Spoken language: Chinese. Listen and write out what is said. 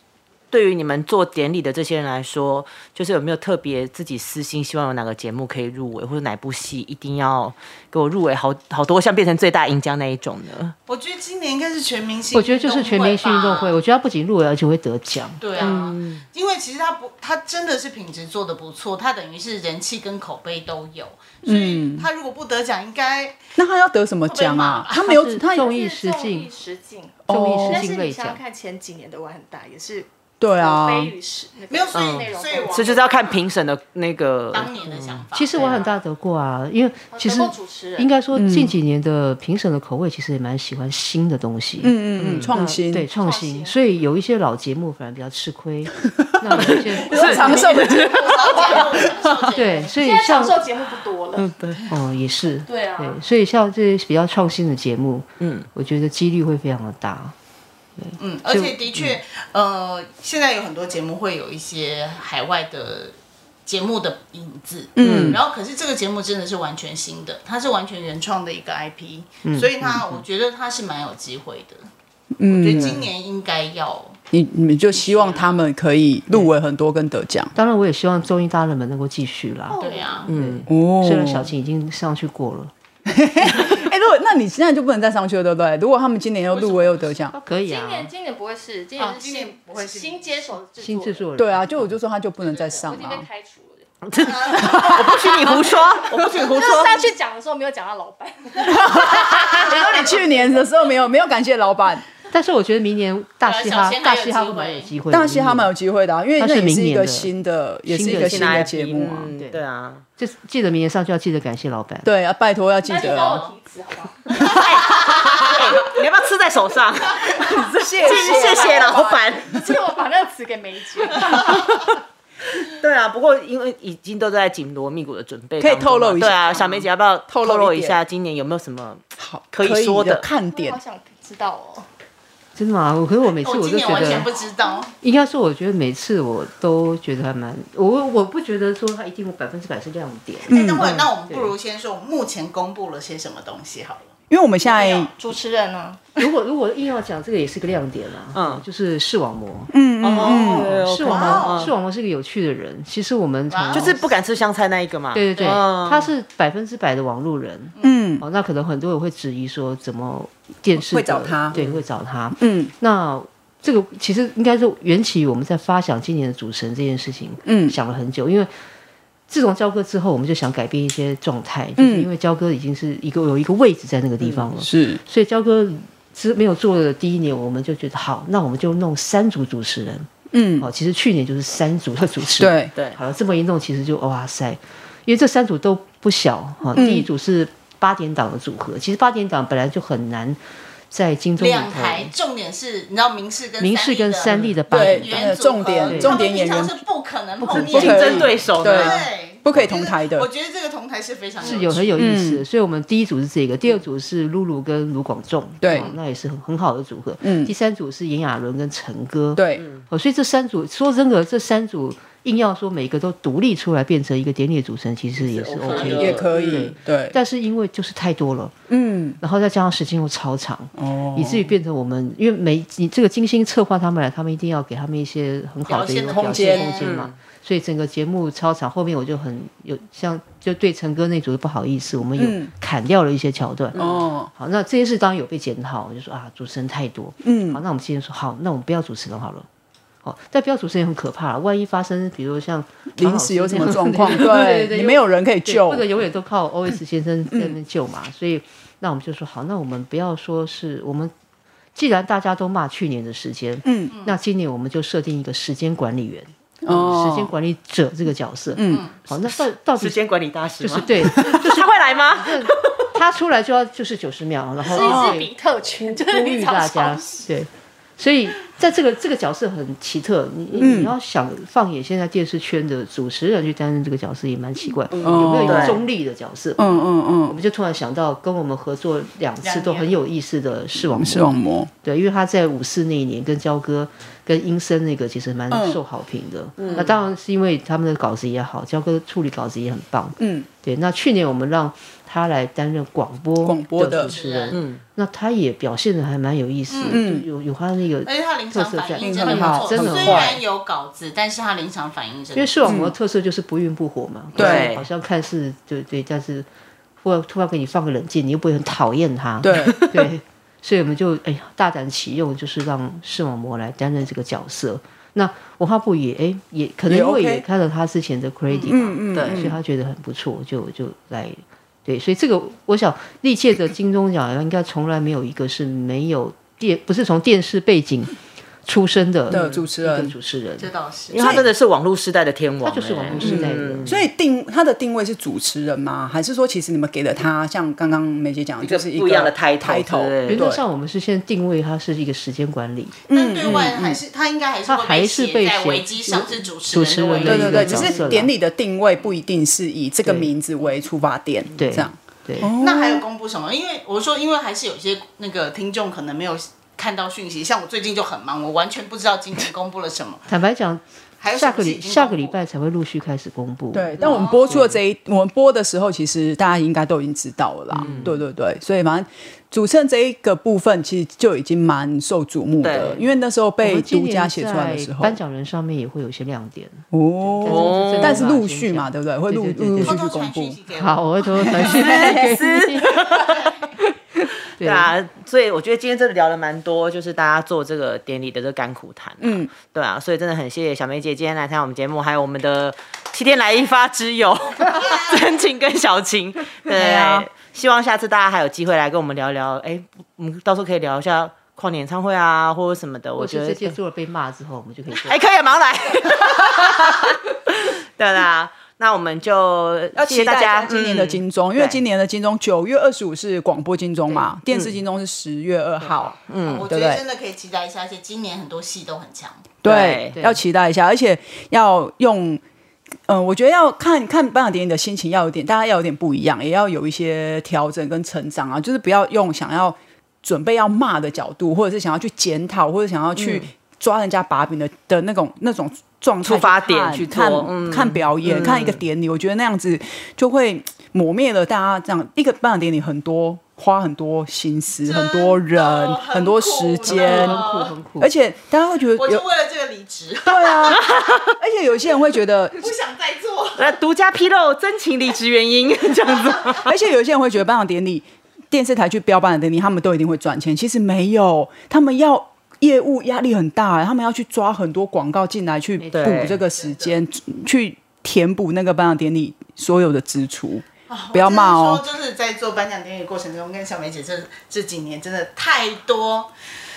对于你们做典礼的这些人来说，就是有没有特别自己私心希望有哪个节目可以入围，或者哪部戏一定要给我入围好好多项，变成最大赢家那一种呢？我觉得今年应该是全明星，我觉得就是全明星运动会，。嗯我觉得它不仅入围，而且会得奖。对啊，因为其实他不，他真的是品质做的不错，他等于是人气跟口碑都有，嗯所以他如果不得奖，应该嗯那他要得什么奖啊？会他没有，是他综也艺实综艺境，实境，综哦艺但实是境你类想想奖，看，前几年的我很大也是对啊，非与实没有，所以、内容所以我所以就是要看评审的那个当年的想法。嗯其实我很大得过啊，因为其实能哦够主持人应该说嗯近几年的评审的口味其实也蛮喜欢新的东西。嗯嗯嗯，创新，对，创创新，新所以有一些老节目反而比较吃亏。那有一些长寿的节目对， 对，所以现在像长寿节目不多了，嗯，对，哦，也是，对啊对，所以像这些比较创新的节目，嗯，我觉得几率会非常的大。嗯，而且的确，嗯呃，现在有很多节目会有一些海外的节目的影子，嗯，然后可是这个节目真的是完全新的，它是完全原创的一个 IP，、所嗯以它、我觉得它是蛮有机会的，我觉得今年应该要， 你你们就希望他们可以入围很多跟得奖当然，我也希望综艺大热门能够继续啦。对啊，嗯，哦。虽然小晴已经上去过了，哎，如果那你现在就不能再上去了，对不对？如果他们今年又入围又得奖，可以今啊。年今年不会是，今年啊是今年新不会是新接手制新制作人对啊，就我就说他就不能对再我上啊已经被了。开除了。我不许你胡说，我不许你胡就说是。上去讲的时候没有讲到老板， 你说你去年的时候没有没有感谢老板，但是我觉得明年大嘻小哈鲜还大有嘻哈机会蛮有会机会的，当然嘻哈蛮有机会的啊，因为那那是也是明一年个的新的，也是一新个的新新的的 IP 节目啊。嗯对啊， 就记得明年上去要记得感谢老板。对啊，拜托要记那就得帮哦。我提词好不好？哎你要不要吃在手上？谢谢啊谢老板。结果把那个词给梅姐，对啊，不过因为已经都在紧锣密鼓的准备可以当中嘛，透露一下对啊，小梅姐要不要透露一露一点下今年有没有什么？好，可以以说的的看我点好想知道哦。真的吗？我可是我每次哦我我今都年觉完全得，不知道，应该说我觉得每次我都觉得还蛮，我我不觉得说它一定会百分之百是亮 点。哎、等会儿那我们不如先说我们目前公布了些什么东西好了。因为我们现在主持人啊呢？如果如果硬要讲，这个也是个亮点啦。嗯就是视网膜，嗯嗯哦视网哇膜，哦视网膜是个有趣的人。其实我们从哇哦就是不敢吃香菜那一个嘛。对对对，嗯他是百分之百的网路人。嗯哦，那可能很多人会质疑说，怎么电视会的找他对，会找他。嗯那这个其实应该是缘起于我们在发想今年的主持人这件事情，嗯想了很久，因为自从交割之后，我们就想改变一些状态，嗯就是因为交割已经是一个有一个位置在那个地方了，是所以交割之没有做的第一年，我们就觉得好，那我们就弄三组主持人。嗯哦，其实去年就是三组的主持人，对对，好了，这么一弄，其实就哇塞，因为这三组都不小哈、嗯第一组是八点档的组合，其实八点档本来就很难在金钟舞两台台，重点是你知道明视跟明视跟三三立立的的八点对档，原呃组重合点他们重点演平常员是不可能不可碰能面竞的，争对手对呢？对，不可以同台的我觉得我觉得这个同台是非常是有很有趣意嗯思的。所以我们第一组是这个，第二组是露露跟卢广仲，对哦那也是很很好的组合。嗯第三组是炎亚纶跟陈哥，对哦，所以这三组说真的，这三组硬要说每个都独立出来变成一个典礼的主持人，其实也是 OK 的，也可以对但是因为就是太多了，嗯然后再加上时间又超长，哦以至于变成我们，因为每你这个精心策划他们来，他们一定要给他们一些很好的一个表表现现的空间空间嘛。所以整个节目超长，后面我就很有像就对陈哥那组就不好意思，我们有嗯砍掉了一些桥段。哦好，那这件事当然有被检讨，我就说啊，主持人太多。嗯好，那我们今天说好，那我们不要主持人好了。好，但不要主持人也很可怕，啊万一发生比如说像唐临老时师有什么那样 状况，对对对，你没有人可以对救或，者永远 都靠 OS 先生在那边救嘛。所以那我们就说好，那我们不要说是我们，既然大家都骂去年的时间，嗯那今年我们就设定一个时间管理员、时间哦，管理者这个角色。嗯，好，那到到底时间管理大师就吗是对，就是他会来吗？他出来就要就是九十秒，然后哦是对一只比特犬，就哎 呼是吁你大常家常。对，所以在这个这个角色很奇特，你你嗯你要想放眼现在电视圈的主持人去担任这个角色也蛮奇怪，有哦没有一个对中立的角色？嗯嗯我们就突然想到跟我们合作两次都很有意思的视网嗯，膜，视网膜，对，因为他在五四那一年跟焦哥跟英森那个其实蛮嗯受好评的。那当然是因为他们的稿子也好，焦哥处理稿子也很棒。嗯，对，那去年我们让他来担任广播广播的啊的主持人人，那他也表现的还蛮有意思的，嗯就有有他那个而且他临场反应真特的色在不错，真的很好虽然有稿子，但是他临场反应真因为的。视网膜的特色就是不愠不火嘛，嗯对就是好像看似对对，但是忽然突然给你放个冷箭，你又不会很讨厌他，对， 对，所以我们就哎呀大胆启用，就是让视网膜来担任这个角色。那文化部也哎也可能也因为 OK 也看了他之前的 credit 嘛，嗯对所以他觉得很不错，就就来对，所以这个我想历届的金钟奖应该从来没有一个是没有电不是从电视背景出身的的主持人一个主持人，这倒是因为他真的是网络时代的天王、他就是网哎红时代的。所以定他的定位是主持人吗？还是说其实你们给了他像刚刚梅姐讲的，就是不一样的 title 抬头之类的对原则哎上，我们是先定位它是一个时间管理，但对外还是他应该还是嗯他还是写被在写维基上是主持主人持的位人置，对的一对个对，角只色是啦典礼的定位不一定是以这个对名字为出发点，对这样。哦对，那还有公布什么？因为我说，因为还是有些那个听众可能没有看到讯息，像我最近就很忙，我完全不知道今天公布了 什么。坦白讲，还有什下么个事礼情下个公礼布拜才会陆续开始公布。对，但我们播出的这一，我们播的时候，其实大家应该都已经知道了啦。对对对，所以反正主持人这一个部分，其实就已经蛮受瞩目的，对因为那时候我被们今独年家写出来的时在候，颁奖人上面也会有一些亮点，哦，哦但是陆续嘛，对不对？会陆对对对陆陆对续偷去偷公传布讯。息给我。好，我会偷偷传讯 给你。 对对，啊，所以我觉得今天真的聊了蛮多，就是大家做这个典礼的这个甘苦谈、嗯，对啊，所以真的很谢谢小梅姐今天来参加我们节目，还有我们的七天来一发之 友真情跟小晴，对、啊希望下次大家还有机会来跟我们聊聊，哎，我们到时候可以聊一下跨年演唱会啊，或者什么的，我我觉哦觉得得这件做了被骂之后，我们就可以做哎，可以，忙来。 对啦，那我们就要谢期谢待大一下家今年的嗯金钟，因为对今年的金钟九月二十五是广播金钟嘛，电视金钟是十月二号。我对不对觉得真的可以期待一下，而且今年很多戏都很强。对，对要期待一下，而且要用，呃，我觉得要看看颁奖典礼的心情要有点，大家要有点不一样，也要有一些调整跟成长啊，就是不要用想要准备要骂的角度，或者是想要去检讨，或者想要去抓人家把柄的的那种那种状态出发点看去做看、嗯看表演，看一个典礼，我觉得那样子就会抹灭了大家这样一个颁奖典礼很多花很多心思，很多人，很很多苦时的间很。酷很酷，而且大家会觉得我有就为了这个离职，对啊，而且有些人会觉得，不想再做了。那独家披露真情离职原因，这样子。而且有些人会觉得颁奖典礼，电视台去标颁奖典礼，他们都一定会赚钱。其实没有，他们要业务压力很大，他们要去抓很多广告进来去补错这个时间，去填补那个颁奖典礼所有的支出。不 要骂哦我只能说就是在做颁奖典礼过程中，跟小梅姐这这几年真的太多